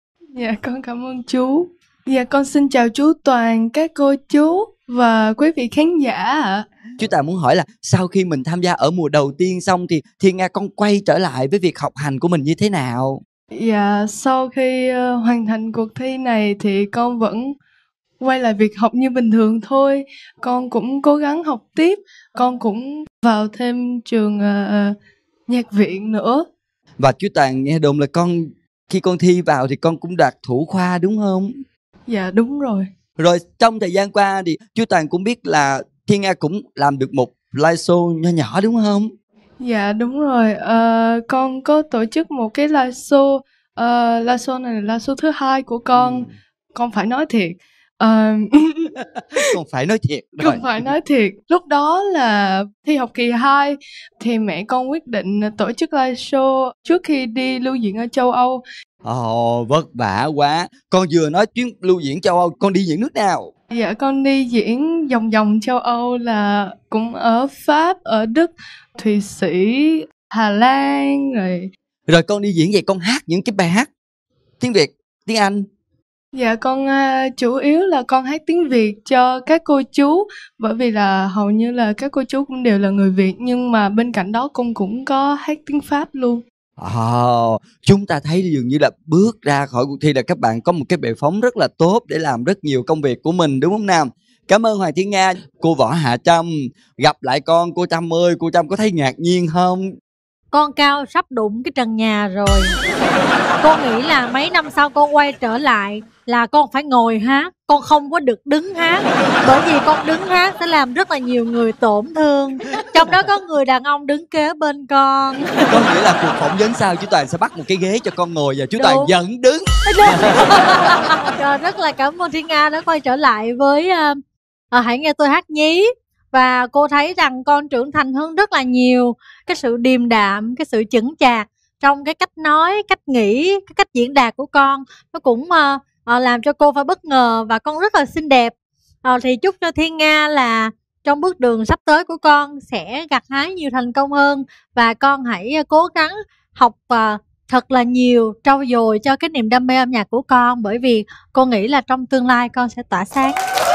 Dạ con cảm ơn chú. Dạ con xin chào chú Toàn, các cô chú và quý vị khán giả ạ. chú tài muốn hỏi là sau khi mình tham gia ở mùa đầu tiên xong thì thiên nga con quay trở lại với việc học hành của mình như thế nào Dạ sau khi ờ, hoàn thành cuộc thi này thì con vẫn quay lại việc học như bình thường thôi. Con cũng cố gắng học tiếp, con cũng vào thêm trường ờ, nhạc viện nữa. và chú toàn nghe đồn là con khi con thi vào thì con cũng đạt thủ khoa đúng không Dạ đúng rồi. rồi trong thời gian qua thì chú toàn cũng biết là thiên nga cũng làm được một live show nho nhỏ đúng không Dạ đúng rồi. Ờ, con có tổ chức một cái live show. Ờ, live show này là live show thứ hai của con. Con phải nói thiệt. Ờ, con phải nói thiệt rồi. Không phải nói thiệt. Lúc đó là thi học kỳ 2 Thì mẹ con quyết định tổ chức live show Trước khi đi lưu diễn ở châu Âu. Ồ vất vả quá. Con vừa nói chuyến lưu diễn châu âu con đi diễn nước nào? Dạ con đi diễn vòng vòng châu Âu là Cũng ở Pháp, ở Đức, Thụy Sĩ, Hà Lan Rồi rồi con đi diễn vậy con hát những cái bài hát tiếng việt tiếng anh Dạ con uh, chủ yếu là con hát tiếng Việt cho các cô chú Bởi vì là hầu như là các cô chú cũng đều là người Việt Nhưng mà bên cạnh đó con cũng có hát tiếng Pháp luôn Ồ, chúng ta thấy dường như là bước ra khỏi cuộc thi là các bạn có một cái bệ phóng rất là tốt để làm rất nhiều công việc của mình đúng không Nam? Cảm ơn Hoàng Thiên Nga, cô Võ Hạ Trâm. Gặp lại con, cô Trâm ơi, cô Trâm có thấy ngạc nhiên không? Con cao sắp đụng cái trần nhà rồi. Con nghĩ là mấy năm sau con quay trở lại là con phải ngồi hát con không có được đứng hát bởi vì con đứng hát sẽ làm rất là nhiều người tổn thương. Trong đó có người đàn ông đứng kế bên con. Có nghĩa là cuộc phỏng vấn sau chú Toàn sẽ bắt một cái ghế cho con ngồi và chú Toàn Đúng. vẫn đứng. Rồi, rất là cảm ơn Thiên Nga đã quay trở lại với ờ, ờ, Hãy nghe tôi hát nhí và cô thấy rằng con trưởng thành hơn rất là nhiều. Cái sự điềm đạm, cái sự chững chạc Trong cái cách nói, cách nghĩ, cái cách diễn đạt của con Nó cũng uh, làm cho cô phải bất ngờ Và con rất là xinh đẹp. Uh, Thì chúc cho Thiên Nga là trong bước đường sắp tới của con sẽ gặt hái nhiều thành công hơn và con hãy cố gắng học uh, thật là nhiều trau dồi cho cái niềm đam mê âm nhạc của con bởi vì cô nghĩ là trong tương lai con sẽ tỏa sáng.